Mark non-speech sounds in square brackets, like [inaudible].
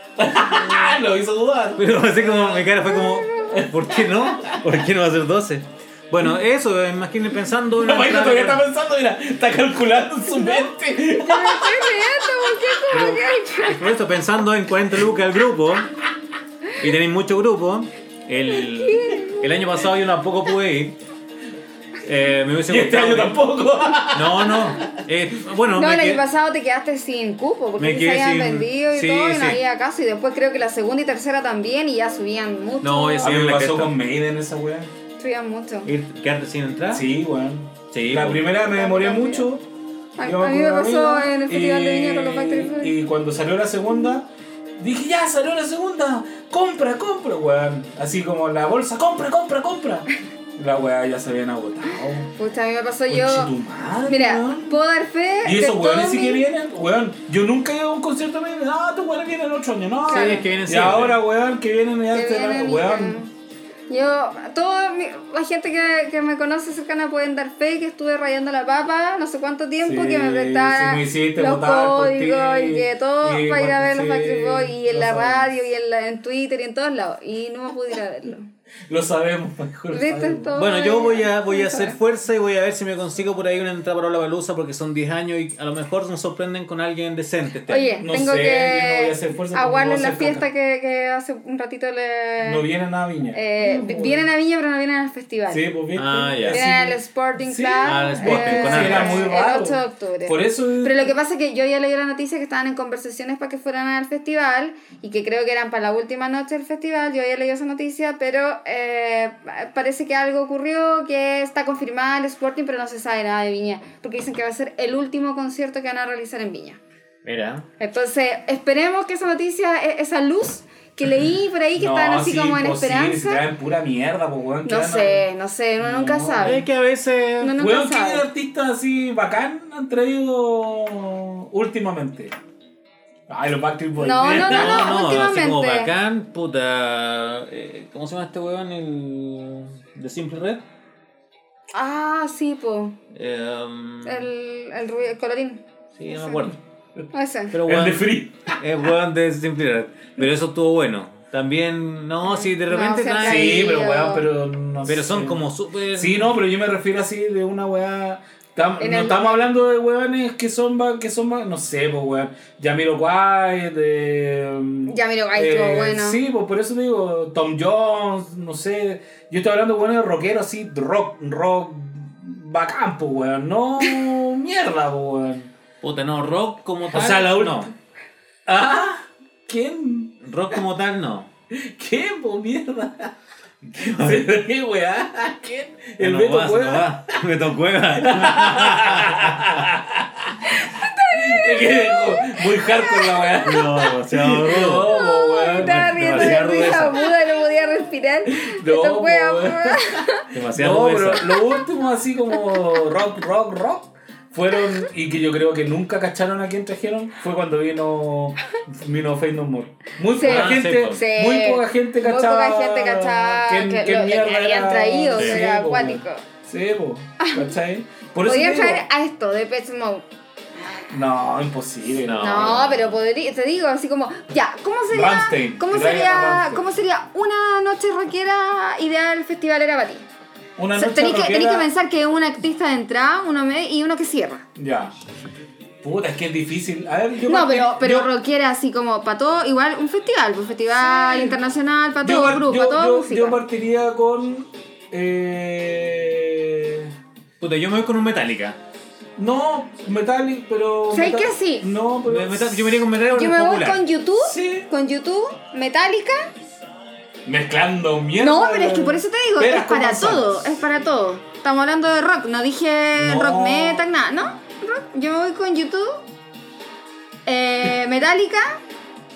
Ah, Lo hizo dudar. Pero así como mi cara fue como, ¿por qué no? ¿Por qué no va a ser 12? Bueno, eso, imaginen pensando. en [laughs] La una Maite entrada- todavía está pensando, mira, está calculando en [laughs] su mente. Yo me estoy riendo, ¿por qué? Como que- Por eso, pensando en 40 lucas el grupo, y tenéis mucho grupo, el, el año pasado yo tampoco pude ir. Eh, me hubiese Y este año gustado ir. tampoco. No, no. eh, bueno, No, me el año quedé- pasado te quedaste sin cupo Me porque se quedé habían sin- vendido y sí, todo, y sí. no había caso. Y después creo que la segunda y tercera también, y ya subían mucho. No, es- A mí me la pasó cresta. con Maiden esa weá. Subían mucho. ir- quedarte sin entrar. Sí, weón. Sí, La pues. primera me demoré mucho. A- Yo a mí me con una pasó amiga, en el Festival de Viña con los Factory Fest. Y cuando salió la segunda, dije, ya, salió la segunda. Compra, compra, weón. Así como la bolsa, compra, [laughs] compra, compra. La weá ya se habían agotado. Pucha, a mí me pasó Conche tu yo. madre, Mira, weón. puedo dar fe. Y de esos todo weones sí que mi- vienen, weón. Yo nunca he ido a un concierto y me dicen, ah, tus weones vienen el otro año, no. Sí, es que vienen y siempre. ahora, weón, que vienen ya que este vienen año, y weón. que- Yo, toda mi- la gente que, que me conoce cercana pueden dar fe que estuve rayando la papa no sé cuánto tiempo, Sí, que me prestara sí, me hiciste los votar por códigos ti, y que todo y para ir a ver los sí, Factory Boys y en lo la sabemos. radio y en, la- en Twitter y en todos lados. Y no me pude ir a verlo. Lo sabemos, [laughs] mejor. Listo, es todo. Bueno, yo voy a, voy a Eso es. hacer fuerza y voy a ver si me consigo por ahí una entrada para la baluza porque son 10 años y a lo mejor nos sorprenden con alguien decente. este año. Oye, No tengo sé, yo no voy a que hacer fuerza porque aguarden no voy a la hacer fiesta caca. que, que hace un ratito le... No viene nada viña. eh, vi- vienen a Viña, pero no vienen al festival. Sí, pues viste. Ah, ya. Vienen al Sporting Sí. ah, Club eh, Al Ah, Sporting, con Sí, era Arcos. muy el raro. 8 de octubre. Por eso. Pero lo que pasa es que yo ya leí la noticia que estaban en conversaciones para que fueran al festival y que creo que eran para la última noche del festival. Yo ya leí esa noticia, pero eh, pa- parece que algo ocurrió, que está confirmada el Sporting, pero no se sabe nada de Viña, porque dicen que va a ser el último concierto que van a realizar en Viña. Mira. Entonces, esperemos que esa noticia, e- esa luz que leí por [laughs] ahí, que estaban así sí, como en pues sí, si esperanza. traen pura mierda, pues weón. no quedan- sé, no sé, uno nunca No. Es sabe. que a veces... Uno nunca Weón, ¿qué sabe. artistas así bacán han traído últimamente? Ay, los Backstreet Boys. No, no, no. así como últimamente. bacán, puta... eh, ¿Cómo se llama este weón? El... De Simple Red. Ah, sí, po. Em, Eh, El, el, rubio- el colorín. Sí, no me acuerdo. Ese. Pero [laughs] El weón, de Free. es weón de Simple Red. Pero eso estuvo bueno. También, no, si de No, repente siempre traen... hay. Sí, pero weón, pero no Pero son sé. como súper... Sí, no, pero yo me refiero así de una weá. tam- En no el- estamos hablando de weones que son ba- que son ba- no sé, pues weón. Yamiroquai, de. mm, Yamiroquai eh, estuvo bueno. Sí, pues por eso te digo, Tom Jones, no sé. Yo estoy hablando de weones rockeros así, rock, rock bacán, pues weón. No mierda, pues weón. Puta, no, rock como tal... sea, la ul- No, Ah, ¿quién? rock como tal no. ¿Quién, pues mierda? ¿Qué weá? ¿Quién? El no Beto va, Cuevas. no va. [laughs] Beto Cuevas. [laughs] Es que muy hardcore la weá. No, se ahorró. No, po, weón. Estaba riendo de risa Demasiada rudeza. aguda, no podía respirar. No, Esta wea, po, wea. Demasiado No, gruesa. pero lo último así como rock, rock, rock. Fueron, y que yo creo que nunca cacharon a quién trajeron, fue cuando vino, vino Faith No More. Muy Sí. poca Ah, sí, gente, po. Sí. muy poca gente Muy cachaba. poca gente cachaba quién- que quién lo- lo que mierda habían traído, Sí, era po, weón. acuático. Sí, po, ¿cachai? Por eso Podían te digo, traer a esto de Pet Mode. No, imposible. No. No, pero podría, te digo, así como, ya, ¿cómo sería, Rammstein, ¿cómo que traigan a sería, Rammstein. cómo sería una noche rockera ideal festival era para ti? Una O sea, noche tenés, que, tenés que rockera- pensar que un artista de entrada, uno me- y uno que cierra. Ya. Puta, es que es difícil. A ver, yo No, partí- pero, pero yo- rockera así como para todo, igual un festival, un festival internacional, para todo par- grupo, yo- para toda yo- música. yo partiría con. eh, Puta, yo me voy con un Metallica. no, Metallic, pero. ¿Sabes Meta- qué? Sí. No, pero. Me- Meta- yo me iría con Metallica Yo porque me es voy popular. con YouTube, Sí. con YouTube, Metallica. Mezclando mierda. No, pero es que por eso te digo, Peras es con para manzanas. todo, es para todo. Estamos hablando de rock, no dije No. rock metal, nada, ¿no? Rock. Yo me voy con YouTube, eh, Metallica,